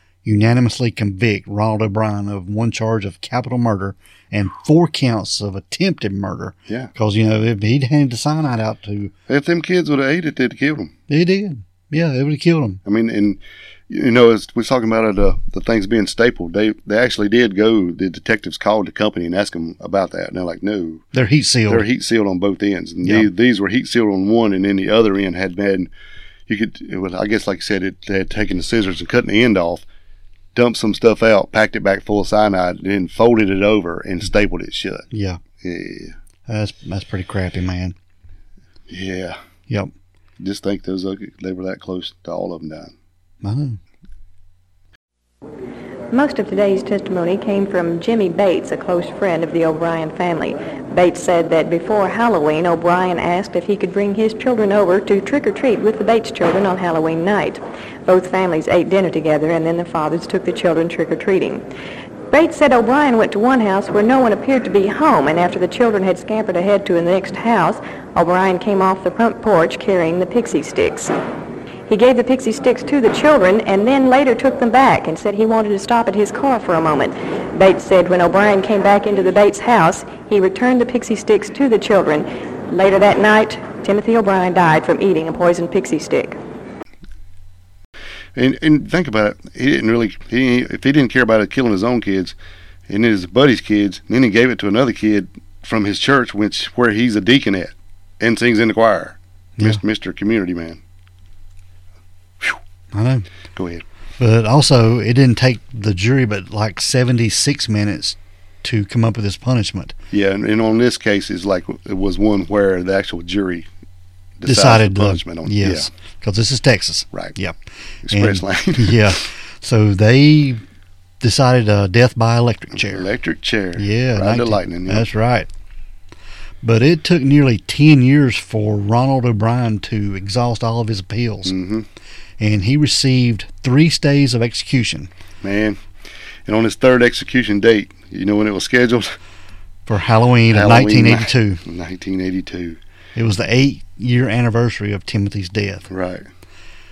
unanimously convict Ronald O'Brien of one charge of capital murder and four counts of attempted murder. Yeah. Because, you know, if he'd handed the cyanide out to, If them kids would have ate it, they'd have killed him. they did. Yeah, it would have killed him. I mean, and you know, as we're talking about it, uh, the things being stapled. They they actually did go. The detectives called the company and asked them about that, and they're like, "No, They're heat sealed. they're heat sealed on both ends, and Yeah. these, these were heat sealed on one, and then the other end had been. You could, it was, I guess, like I said, it they had taken the scissors and cut the end off, dumped some stuff out, packed it back full of cyanide, then folded it over and stapled it shut. yeah. Yeah, That's, that's pretty crappy, man. yeah. Yep. Just think uh, those they were that close to all of them dying. I know. Most of today's testimony came from Jimmy Bates, a close friend of the O'Brien family. Bates said that before Halloween, O'Brien asked if he could bring his children over to trick-or-treat with the Bates children on Halloween night. Both families ate dinner together, and then the fathers took the children trick-or-treating. Bates said O'Brien went to one house where no one appeared to be home, and after the children had scampered ahead to the next house, O'Brien came off the front porch carrying the pixie sticks. He gave the pixie sticks to the children and then later took them back and said he wanted to stop at his car for a moment. Bates said when O'Brien came back into the Bates house, he returned the pixie sticks to the children. Later that night, Timothy O'Brien died from eating a poisoned pixie stick. And, and think about it. He didn't really. He if he didn't care about it, killing his own kids, and his buddy's kids, and then he gave it to another kid from his church, which where he's a deacon at, and sings in the choir. Yeah. Mr. Mr. Community man. I know. Go ahead. But also, it didn't take the jury but like 76 minutes to come up with his punishment. Yeah, and, and on this case, it's like it was one where the actual jury decides Decided the to- punishment on. Yes. Because this is Texas. Yeah, right. Yep. Express And- lane. yeah. So they decided uh, death by electric chair. Electric chair. Yeah, Ride the 19 lightning. yeah. That's right. But it took nearly 10 years for Ronald O'Brien to exhaust all of his appeals, Mhm. and he received three stays of execution man. And on his third execution date, you know when it was scheduled? for Halloween, Halloween of night. 1982. 1982. It was the eight year anniversary of Timothy's death. Right.